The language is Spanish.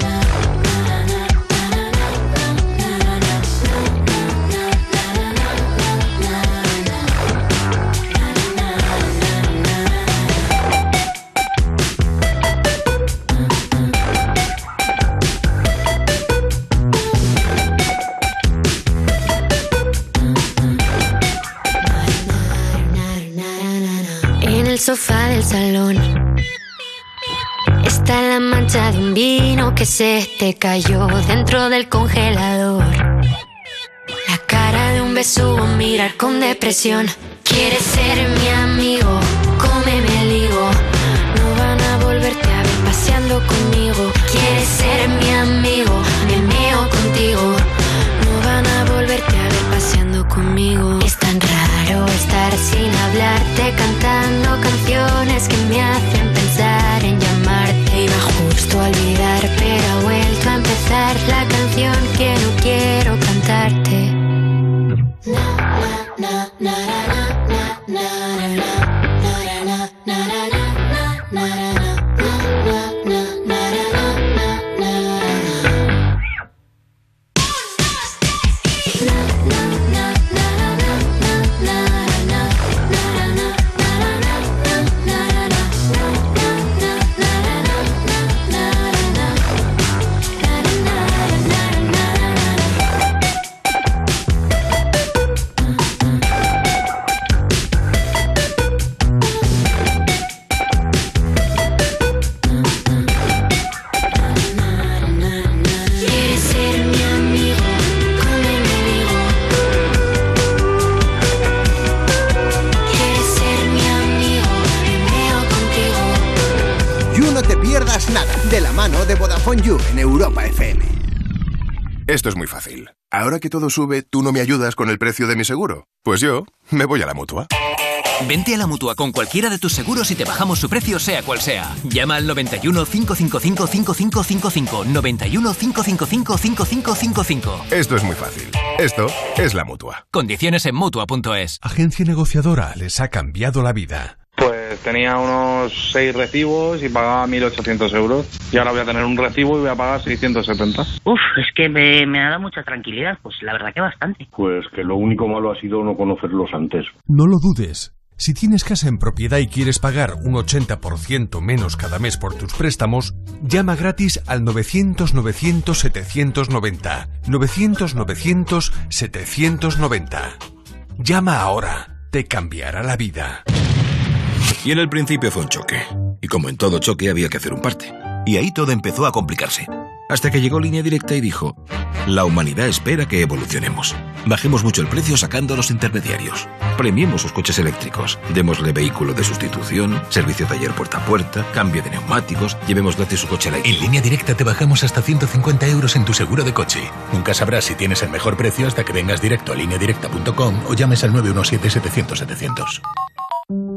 En el sofá del salón está la mancha de un vino que se te cayó dentro del congelador. La cara de un besugo, mirar con depresión. Quieres ser mi amigo, cómeme el higo. No van a volverte a ver paseando conmigo. Quieres ser mi amigo, me meo contigo. No van a volverte a ver paseando conmigo. Es tan raro estar sin hablarte, cantar cosas que me hacen pensar en llamarte. Iba justo a olvidar, pero ha vuelto a empezar la canción que no quiero cantarte. Na, na, na, na, na, na, na, na, na, na, na, na, na, na, na. Quieres ser mi amigo, como mi enemigo. Quieres ser mi amigo, me veo contigo. You no te pierdas nada de la mano de Vodafone You en Europa FM. Esto es muy fácil. Ahora que todo sube, ¿tú no me ayudas con el precio de mi seguro? Pues yo me voy a la mutua. Vente a la mutua con cualquiera de tus seguros y te bajamos su precio, sea cual sea. Llama al 91 555 5555. 91 555 5555. Esto es muy fácil. Esto es la mutua. Condiciones en mutua.es. Agencia negociadora les ha cambiado la vida. Pues tenía unos seis recibos y pagaba 1.800 euros. Y ahora voy a tener un recibo y voy a pagar 670. Uf, es que me, me ha dado mucha tranquilidad, pues la verdad que bastante. Pues que lo único malo ha sido no conocerlos antes. No lo dudes. Si tienes casa en propiedad y quieres pagar un 80% menos cada mes por tus préstamos, llama gratis al 900-900-790. 900-900-790. Llama ahora, te cambiará la vida. Y en el principio fue un choque. Y como en todo choque había que hacer un parte. Y ahí todo empezó a complicarse. Hasta que llegó Línea Directa y dijo, la humanidad espera que evolucionemos. Bajemos mucho el precio sacando a los intermediarios. Premiemos sus coches eléctricos. Démosle vehículo de sustitución, servicio taller puerta a puerta, cambio de neumáticos, llevemos gratis su coche eléctrico. En línea directa te bajamos hasta 150 euros en tu seguro de coche. Nunca sabrás si tienes el mejor precio hasta que vengas directo a lineadirecta.com o llames al 917-700-700.